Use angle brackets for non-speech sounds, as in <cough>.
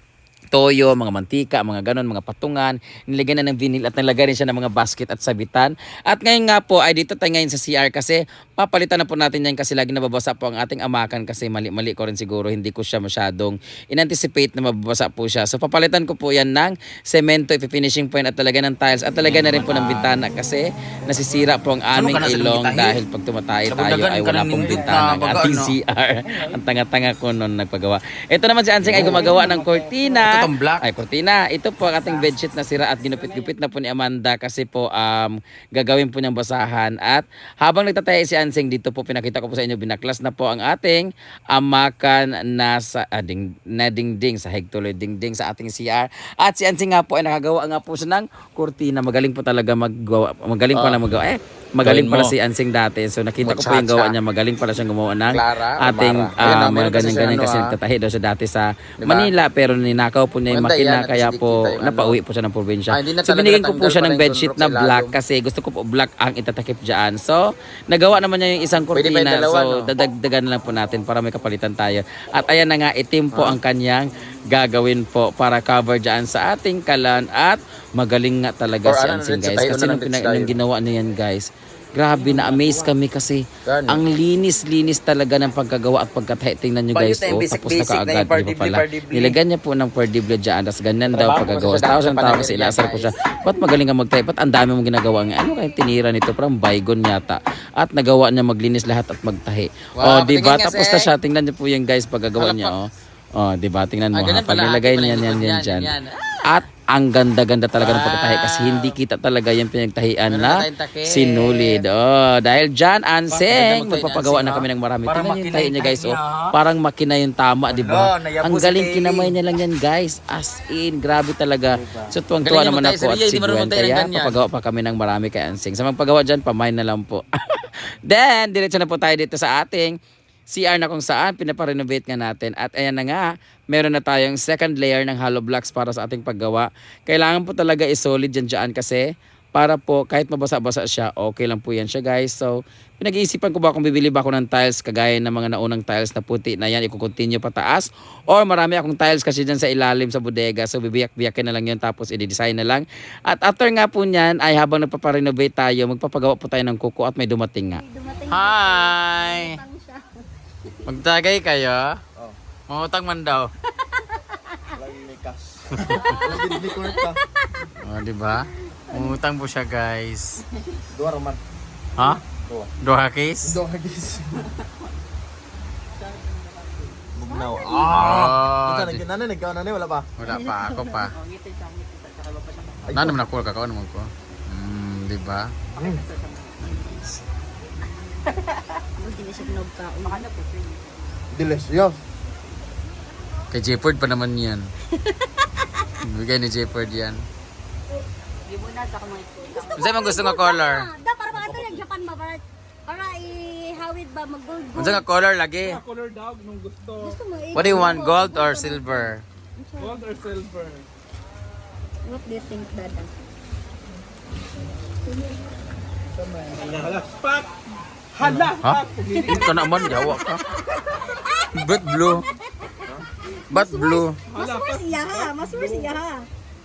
toyo, mga mantika, mga ganon, mga patungan. Nilagyan na ng vinyl at nilagay rin siya ng mga basket at sabitan. At ngayon nga po ay dito tayo ngayon sa CR kasi papalitan na po natin yan kasi lagi nababasa po ang ating amakan kasi mali-mali ko rin siguro hindi ko siya masyadong in-anticipate na mababasa po siya. So papalitan ko po yan ng semento, finishing point at talaga ng tiles at talaga na rin po ng bintana kasi nasisira po ang aming ilong dahil pag tumatay tayo ay wala pong bintana na ang baga, ating no? CR. <laughs> ang tanga-tanga ko noon nagpagawa. Ito naman si Ansing ay gumagawa ng cortina. Ito tong black. Ay, cortina. Ito po ang ating bedsheet na sira at ginupit-gupit na po ni Amanda kasi po um, gagawin po niyang basahan. At habang nagtataya si Ansing, dito po pinakita ko po sa inyo, binaklas na po ang ating amakan na, sa, ah, ding, na dingding, sa tuloy dingding sa ating CR. At si Ansing nga po ay nakagawa nga po siya ng cortina. Magaling po talaga maggawa. Magaling pa na magawa. Eh, magaling pala si Ansing dati. So nakita ko po yung gawa niya. Magaling pala siyang gumawa ng Clara ating Ayan, mga ganyan-ganyan siya, kasi ano, ah. nagtatahi daw siya dati sa Diba? Manila pero ninakaw po niya yung makina kaya po ano. napauwi po siya ng probinsya. Ah, so binigyan ko po siya ng bedsheet na black kasi gusto ko po black ang itatakip dyan. So nagawa naman niya yung isang cortina so dadagdagan na lang po natin para may kapalitan tayo. At ayan na nga itim po ang kanyang gagawin po para cover dyan sa ating kalan at magaling nga talaga Or si ano, Ansing guys. Kasi nung, lang, pina- let's tayo. nung ginawa niya yan guys, Grabe na amaze kami kasi Gano'n? ang linis-linis talaga ng pagkagawa at pagkatahi. Tingnan nyo guys, na oh, basic- tapos na basic na kaagad, yung di ba pardibli, pala? Nilagyan niya po ng perdible dyan, tapos ganyan daw pagkagawa. Thousand dati, tao kasi ilasar ko siya. Ba't magaling ka magtahi? Ba't ang dami mong ginagawa nga? Ano kayong tinira nito? Parang baygon yata. At nagawa niya maglinis lahat at magtahi. oh, Wow, di ba? Tapos na siya. Tingnan niyo po yung guys pagkagawa niya, oh. <laughs> Oh, di ba? Tingnan mo Ah, ha. Pag nilagay Ate, niya pala yan, yung yan, yan, dyan. At ang ganda-ganda talaga ng pagkatahi kasi Wow. hindi kita talaga yung pinagtahian na sinulid. Oh, dahil dyan, Anseng, magpapagawa na kami ng marami. Parang Tingnan yung tahi niya guys. Oh, parang makina yung tama, di ba? Ang galing kinamay niya lang yan guys. As in, grabe talaga. So tuwang-tuwa naman ako at si Gwen. Kaya papagawa pa kami ng marami kay Anseng. Sa magpagawa dyan, pamain na lang po. <laughs> Then, diretso na po tayo dito sa ating CR na kung saan pinaparenovate nga natin. At ayan na nga, meron na tayong second layer ng hollow blocks para sa ating paggawa. Kailangan po talaga i-solid yan dyan kasi para po kahit mabasa-basa siya, okay lang po yan siya guys. So, pinag-iisipan ko ba kung bibili ba ako ng tiles kagaya ng mga naunang tiles na puti na yan, i-continue pataas. Or marami akong tiles kasi dyan sa ilalim sa bodega. So, bibiyak-biyakin na lang yun tapos i-design na lang. At after nga po niyan, ay habang nagpaparenovate tayo, magpapagawa po tayo ng kuko at may dumating nga. Hi! Magtagay kayo? Oh. Mangutang man daw. oh, di ba? Mangutang po siya, guys. Dua raman. Ha? Dua. Dua case? Dua lagis. Bugnaw. Oh, Ah! Ikaw di- naging nanay, nagkaw nanay, wala pa? Wala pa, ako pa. Na naman ako, kakaon naman ko. Hmm, di ba? Hindi na siya pinagkaon. Makana po siya. Delicious. Kay Jefford pa naman yan. <laughs> Bigay ni Jefford yan. Di mo na sa kamay ko. Kasi mo gusto nga color? Ah, Da, para baka ito yung Japan ba? Para, para ihawid ba? Mag-gold gold. Gusto nga color lagi? color dog nung gusto. Gusto mo eh. What do you want, gold or silver? Gold or silver? What do you think, Dada? Ha? Hindi ka naman, yawa ka. <laughs> Ba't blue? Ba't blue? Mas worse siya ha. Mas worse siya ha.